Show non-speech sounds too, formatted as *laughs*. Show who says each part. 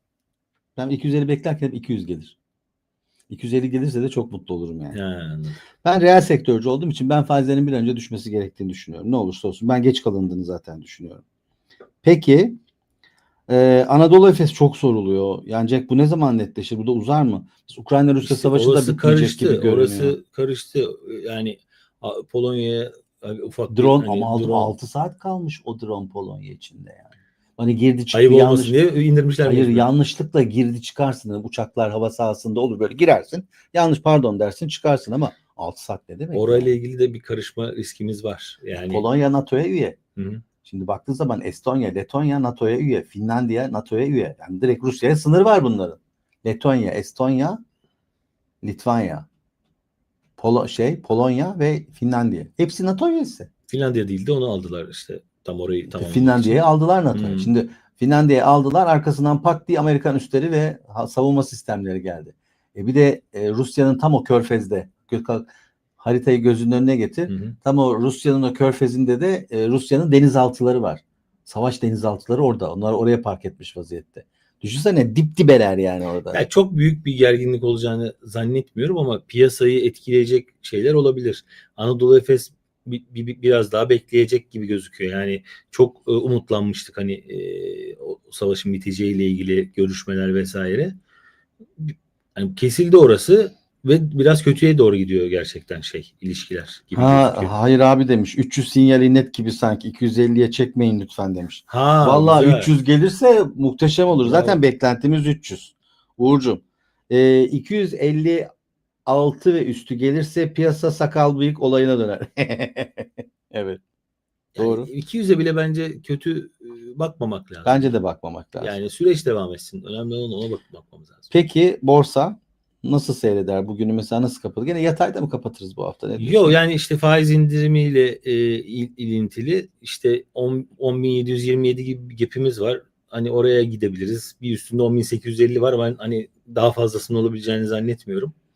Speaker 1: Ben 250 beklerken hep 200 gelir. 250 gelirse de çok mutlu olurum yani.
Speaker 2: Anladım.
Speaker 1: Ben reel sektörcü olduğum için ben faizlerin bir önce düşmesi gerektiğini düşünüyorum. Ne olursa olsun. Ben geç kalındığını zaten düşünüyorum. Peki e, Anadolu Efes çok soruluyor. Yani Jack bu ne zaman netleşir? Bu da uzar mı? Ukrayna-Rusya
Speaker 2: İşte
Speaker 1: savaşı da bitmeyecek
Speaker 2: karıştı.
Speaker 1: gibi görünüyor.
Speaker 2: Orası karıştı. Yani Polonya'ya hani ufak bir
Speaker 1: drone
Speaker 2: hani
Speaker 1: ama
Speaker 2: drone
Speaker 1: 6 saat kalmış o drone Polonya içinde yani. Hani girdi çıktı
Speaker 2: ayıp
Speaker 1: yanlış.
Speaker 2: olmasın diye indirmişler.
Speaker 1: Hayır
Speaker 2: mecburen.
Speaker 1: yanlışlıkla girdi çıkarsın. Uçaklar hava sahasında olur böyle girersin. Yanlış pardon dersin çıkarsın ama 6 saat ne demek?
Speaker 2: Orayla
Speaker 1: yani?
Speaker 2: ilgili de bir karışma riskimiz var. Yani
Speaker 1: Polonya NATO'ya üye.
Speaker 2: Hı hı.
Speaker 1: Şimdi baktığı zaman Estonya, Letonya NATO'ya üye. Finlandiya NATO'ya üye. Yani direkt Rusya'ya sınır var bunların. Letonya, Estonya, Litvanya, Polo şey, Polonya ve Finlandiya. Hepsi NATO üyesi.
Speaker 2: Finlandiya değil de onu aldılar işte. Tam orayı tamam.
Speaker 1: Finlandiya'yı aldılar NATO'ya.
Speaker 2: Hmm.
Speaker 1: Şimdi Finlandiya'yı aldılar. Arkasından pat diye Amerikan üsleri ve savunma sistemleri geldi. E bir de e, Rusya'nın tam o körfezde haritayı gözünün önüne getir.
Speaker 2: Hı hı.
Speaker 1: Tam o Rusya'nın o körfezinde de e, Rusya'nın denizaltıları var. Savaş denizaltıları orada. Onlar oraya park etmiş vaziyette. Düşünsene dip dibeler yani orada.
Speaker 2: Yani çok büyük bir gerginlik olacağını zannetmiyorum ama piyasayı etkileyecek şeyler olabilir. Anadolu Efes bir, bir- bir- biraz daha bekleyecek gibi gözüküyor. Yani çok e, umutlanmıştık hani e, o savaşın biteceğiyle ilgili görüşmeler vesaire. Yani kesildi orası ve biraz kötüye doğru gidiyor gerçekten şey ilişkiler gibi
Speaker 1: Ha,
Speaker 2: gözüküyor.
Speaker 1: hayır abi demiş. 300 sinyali net gibi sanki. 250'ye çekmeyin lütfen demiş.
Speaker 2: Ha,
Speaker 1: Vallahi
Speaker 2: güzel.
Speaker 1: 300 gelirse muhteşem olur. Zaten beklentimiz 300. Uğurcuğum. E, 256 ve üstü gelirse piyasa sakal bıyık olayına döner. *laughs* evet.
Speaker 2: Yani
Speaker 1: doğru.
Speaker 2: 200'e bile bence kötü e, bakmamak lazım.
Speaker 1: Bence de bakmamak lazım.
Speaker 2: Yani süreç devam etsin. Önemli olan ona bak bakmamız lazım.
Speaker 1: Peki borsa nasıl seyreder? Bugünü mesela nasıl kapatır? Gene yatayda mı kapatırız bu hafta?
Speaker 2: Yok yani işte faiz indirimiyle e, il- ilintili işte 10 10.727 gibi bir gap'imiz var. Hani oraya gidebiliriz. Bir üstünde 10.850 var. Ben hani daha fazlasının olabileceğini zannetmiyorum.